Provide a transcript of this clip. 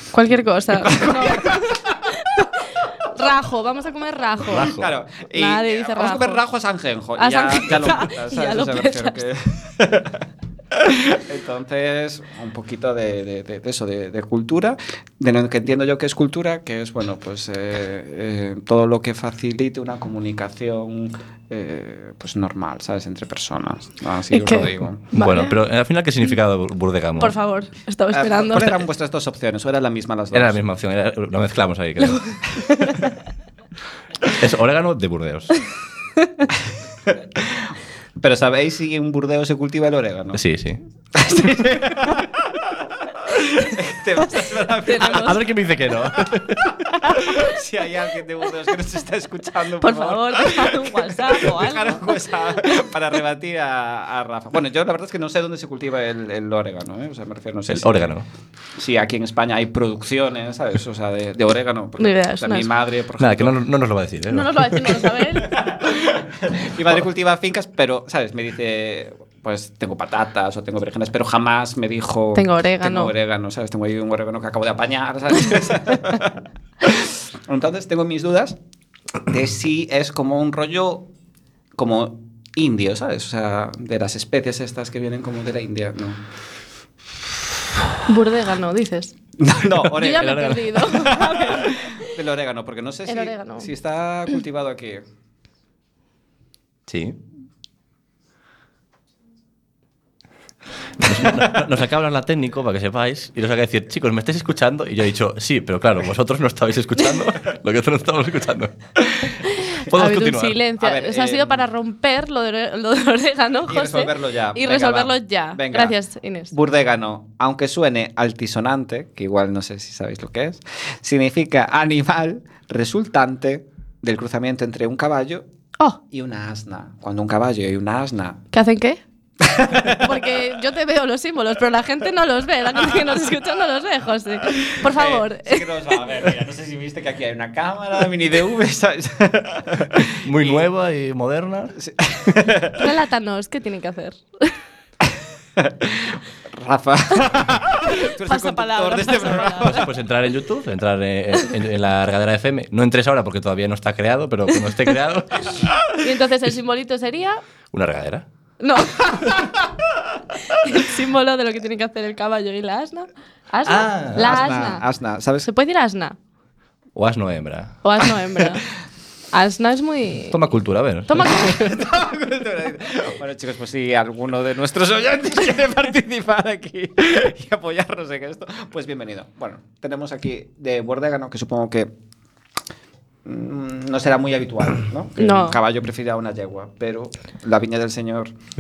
Cualquier cosa. No. rajo. Vamos a comer rajo. Rajo. Claro, y Nadie eh, dice vamos a comer rajo. rajo a Sanjenjo. A y ya, Sanjenjo, ya lo y petas, ya ¿sabes? lo O sea, me refiero petas. que- Entonces, un poquito de, de- de- de eso, de, de cultura, de lo que entiendo yo que es cultura, que es, bueno, pues eh, eh, todo lo que facilite una comunicación eh, pues normal, ¿sabes? Entre personas. Así ¿Y os qué? lo digo. Vale. Bueno, pero eh, al final, ¿qué significado burdegamo? Por favor, estaba Eh, esperando. ¿Cuáles eran vuestras dos opciones? ¿O eran las mismas las dos? Era la misma opción, era- lo mezclamos ahí, creo. es orégano de Burdeos. Pero ¿sabéis si en Burdeos se cultiva el orégano? Sí, sí. Te vas a hacer la Tenemos- A ver quién me dice que no. Si hay alguien de Burdeos que nos está escuchando, Por favor, dejad un WhatsApp o Dejar algo. un WhatsApp para rebatir a, a Rafa. Bueno, yo la verdad es que no sé dónde se cultiva el, el orégano, ¿eh? O sea, me refiero, no sé El si- orégano. Sí, aquí en España hay producciones, ¿sabes? O sea, de, de orégano. Porque, Ni idea, o sea, no mi es- madre, por Nada, que no, ejemplo, no nos lo va a decir. ¿eh? No nos lo va a decir, no lo sabe él. mi madre cultiva fincas, pero, ¿sabes? Me dice, pues tengo patatas o tengo berenjenas, pero jamás me dijo... Tengo orégano. Tengo orégano, ¿sabes? Tengo ahí un orégano que acabo de apañar, ¿sabes? Entonces tengo mis dudas de si es como un rollo como indio, ¿sabes? O sea, de las especies estas que vienen como de la India, ¿no? Burdegano, dices. No, no, Yo ya me he orégano. perdido. A ver. El orégano, porque no sé El si, orégano. si está cultivado aquí. Sí. Nos, no- nos acaba de hablar la técnico para que sepáis y nos acaba de decir, chicos, ¿me estáis escuchando? Y yo he dicho, sí, pero claro, vosotros no estabais escuchando lo que nosotros no estábamos escuchando. ha Podemos habido continuar. un silencio. A ver, Eso ha eh, sido para romper lo de, lo de orégano, Y José. resolverlo ya. Y Venga, resolverlo va. ya. Venga. Gracias, Inés. Burdégano, aunque suene altisonante, que igual no sé si sabéis lo que es, significa animal resultante del cruzamiento entre un caballo Oh, y una asna. Cuando un caballo y una asna. ¿qué hacen qué? Porque yo te veo los símbolos, pero la gente no los ve. La gente que nos escucha no los ve, José. Por favor. Eh, sí que nos va a ver, mira, no sé si viste que aquí hay una cámara de mini DV, ¿sabes? Muy nueva y moderna. Relátanos qué tienen que hacer. Rafa. Tú eres el Pasa conductor palabra. de este pasa programa. palabra. Pues, pues entrar en YouTube, entrar eh, en, en la regadera FM. No entres ahora porque todavía no está creado, pero cuando esté creado, Y entonces el simbolito sería. una regadera. No. el símbolo de lo que tiene que hacer el caballo y la asna. ¿Asna? Ah, la Asna, asna. asna, ¿sabes? ¿Se puede decir asna? O asno hembra. O asno hembra. asna es muy. Toma cultura, a ver. Toma. Bueno, chicos, pues si alguno de nuestros oyentes quiere participar aquí y apoyarnos en esto, pues bienvenido. Bueno, tenemos aquí de Bordégano, que supongo que mm, no será muy habitual, ¿no? Que No. Un caballo prefiere a una yegua, pero la viña del señor.